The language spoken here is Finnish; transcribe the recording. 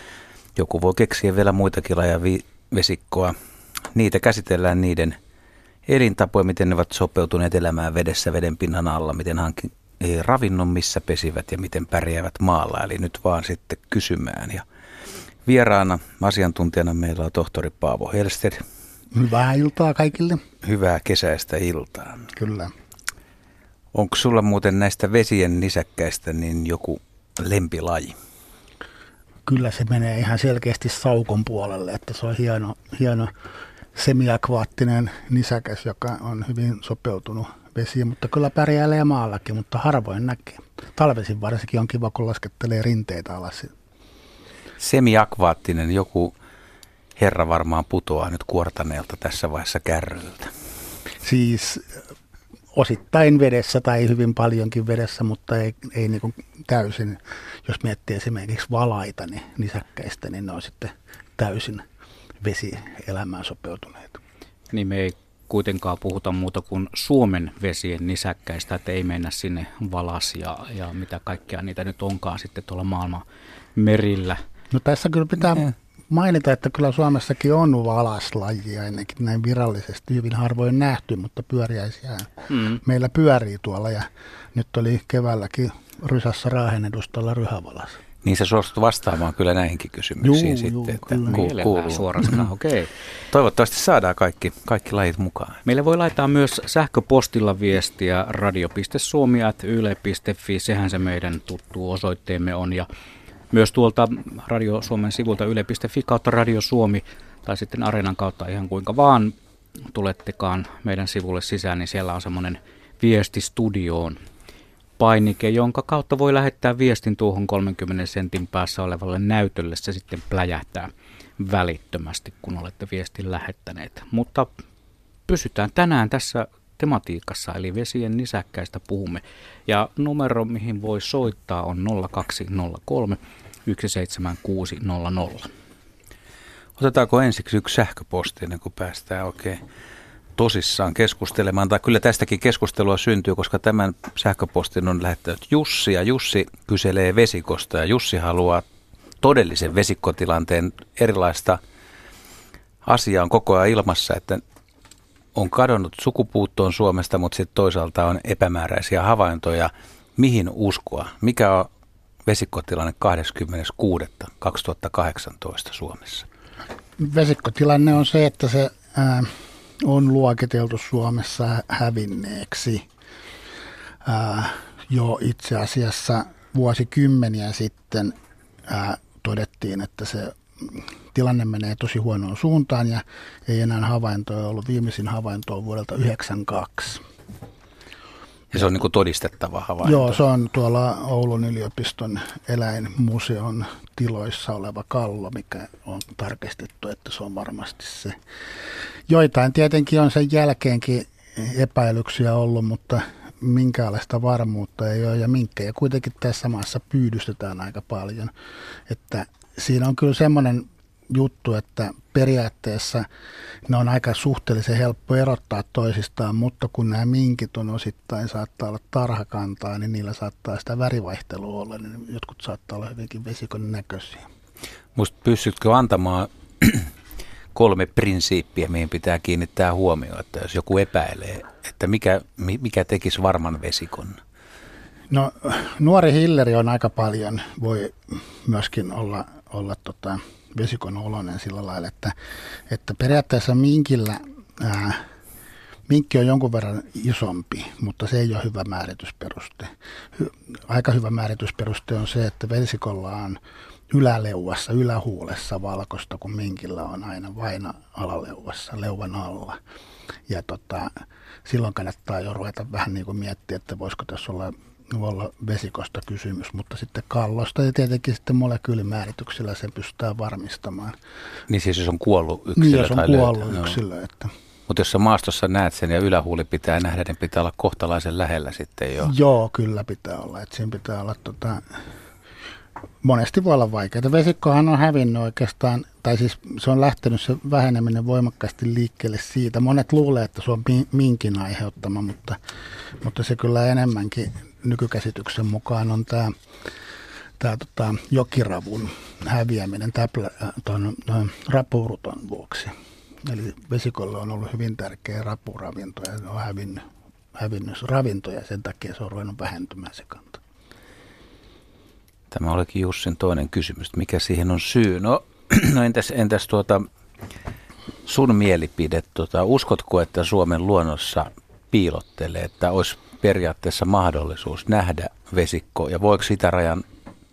Joku voi keksiä vielä muitakin lajeja vi- vesikkoa. Niitä käsitellään niiden elintapoja, miten ne ovat sopeutuneet elämään vedessä, veden pinnan alla, miten hankin ravinnon, missä pesivät ja miten pärjäävät maalla. Eli nyt vaan sitten kysymään. Ja vieraana asiantuntijana meillä on tohtori Paavo Helster. Hyvää iltaa kaikille. Hyvää kesäistä iltaa. Kyllä. Onko sulla muuten näistä vesien nisäkkäistä niin joku lempilaji? Kyllä se menee ihan selkeästi saukon puolelle, että se on hieno, hieno semiakvaattinen nisäkäs, joka on hyvin sopeutunut vesiin, mutta kyllä pärjää maallakin, mutta harvoin näkee. Talvesin varsinkin on kiva, kun laskettelee rinteitä alas. Semiakvaattinen, joku herra varmaan putoaa nyt kuortaneelta tässä vaiheessa kärryltä. Siis osittain vedessä tai hyvin paljonkin vedessä, mutta ei, ei niin täysin. Jos miettii esimerkiksi valaita niin nisäkkäistä, niin ne on sitten täysin vesielämään sopeutuneet. Niin me ei kuitenkaan puhuta muuta kuin Suomen vesien nisäkkäistä, että ei mennä sinne valas ja, ja mitä kaikkea niitä nyt onkaan sitten tuolla maailman merillä. No tässä kyllä pitää mm mainita, että kyllä Suomessakin on valaslajia ennenkin näin virallisesti hyvin harvoin nähty, mutta pyöriäisiä mm. meillä pyörii tuolla ja nyt oli keväälläkin Rysassa Raahen edustalla ryhävalas. Niin se suostut vastaamaan kyllä näihinkin kysymyksiin juu, sitten. Juu, että ku, kuuluu. suorastaan, okei. Okay. Toivottavasti saadaan kaikki, kaikki lajit mukaan. Meille voi laittaa myös sähköpostilla viestiä radio.suomi.yle.fi, sehän se meidän tuttu osoitteemme on ja myös tuolta Radio Suomen sivulta yle.fi kautta Radio Suomi tai sitten Areenan kautta ihan kuinka vaan tulettekaan meidän sivulle sisään, niin siellä on semmoinen viesti studioon painike, jonka kautta voi lähettää viestin tuohon 30 sentin päässä olevalle näytölle. Se sitten pläjähtää välittömästi, kun olette viestin lähettäneet. Mutta pysytään tänään tässä tematiikassa, eli vesien nisäkkäistä puhumme. Ja numero, mihin voi soittaa, on 0203 17600. Otetaanko ensiksi yksi sähköposti ennen kuin päästään oikein tosissaan keskustelemaan. Tai kyllä tästäkin keskustelua syntyy, koska tämän sähköpostin on lähettänyt Jussi ja Jussi kyselee vesikosta ja Jussi haluaa todellisen vesikkotilanteen erilaista asiaa on koko ajan ilmassa, että on kadonnut sukupuuttoon Suomesta, mutta sitten toisaalta on epämääräisiä havaintoja. Mihin uskoa? Mikä on vesikkotilanne 26.2018 Suomessa? Vesikkotilanne on se, että se ää, on luokiteltu Suomessa hävinneeksi ää, jo itse asiassa vuosikymmeniä sitten ää, todettiin, että se tilanne menee tosi huonoon suuntaan ja ei enää havaintoja ollut. Viimeisin havainto on vuodelta 1992. Ja se on niin todistettava havainto. Joo, se on tuolla Oulun yliopiston eläinmuseon tiloissa oleva kallo, mikä on tarkistettu, että se on varmasti se. Joitain tietenkin on sen jälkeenkin epäilyksiä ollut, mutta minkäänlaista varmuutta ei ole. Ja minkkejä kuitenkin tässä maassa pyydystetään aika paljon. Että siinä on kyllä semmoinen juttu, että periaatteessa ne on aika suhteellisen helppo erottaa toisistaan, mutta kun nämä minkit on osittain saattaa olla tarhakantaa, niin niillä saattaa sitä värivaihtelua olla, niin jotkut saattaa olla hyvinkin vesikon näköisiä. Musta pystytkö antamaan kolme prinsiippiä, mihin pitää kiinnittää huomioon, että jos joku epäilee, että mikä, mikä tekisi varman vesikon? No nuori hilleri on aika paljon, voi myöskin olla, olla tota, vesikon oloinen sillä lailla, että, että periaatteessa minkillä, ää, minkki on jonkun verran isompi, mutta se ei ole hyvä määritysperuste. Aika hyvä määritysperuste on se, että vesikolla on yläleuassa, ylähuulessa valkoista, kun minkillä on aina vain alaleuassa, leuvan alla. Ja tota, silloin kannattaa jo ruveta vähän niin kuin miettiä, että voisiko tässä olla olla vesikosta kysymys, mutta sitten kallosta ja tietenkin sitten molekyylimäärityksellä sen pystytään varmistamaan. Niin siis jos on kuollut yksilö niin, jos on tai kuollut löytä, yksilö. No. Että. Mutta jos sä maastossa näet sen ja ylähuuli pitää nähdä, niin pitää olla kohtalaisen lähellä sitten jo. Joo, kyllä pitää olla. Että siinä pitää olla tota, monesti voi olla vaikeaa. Vesikkohan on hävinnyt oikeastaan, tai siis se on lähtenyt se väheneminen voimakkaasti liikkeelle siitä. Monet luulee, että se on minkin aiheuttama, mutta, mutta se kyllä enemmänkin nykykäsityksen mukaan on tämä tämä tota, jokiravun häviäminen täplä, ton, ton rapuruton vuoksi. Eli vesikolle on ollut hyvin tärkeä rapuravinto ja ne on hävinnyt, hävinnyt ravintoja sen takia se on ruvennut vähentymään se kanta. Tämä olikin Jussin toinen kysymys, mikä siihen on syy. No, no entäs, entäs tuota, sun mielipide, tuota, uskotko, että Suomen luonnossa piilottelee, että olisi periaatteessa mahdollisuus nähdä vesikko ja voiko sitä rajan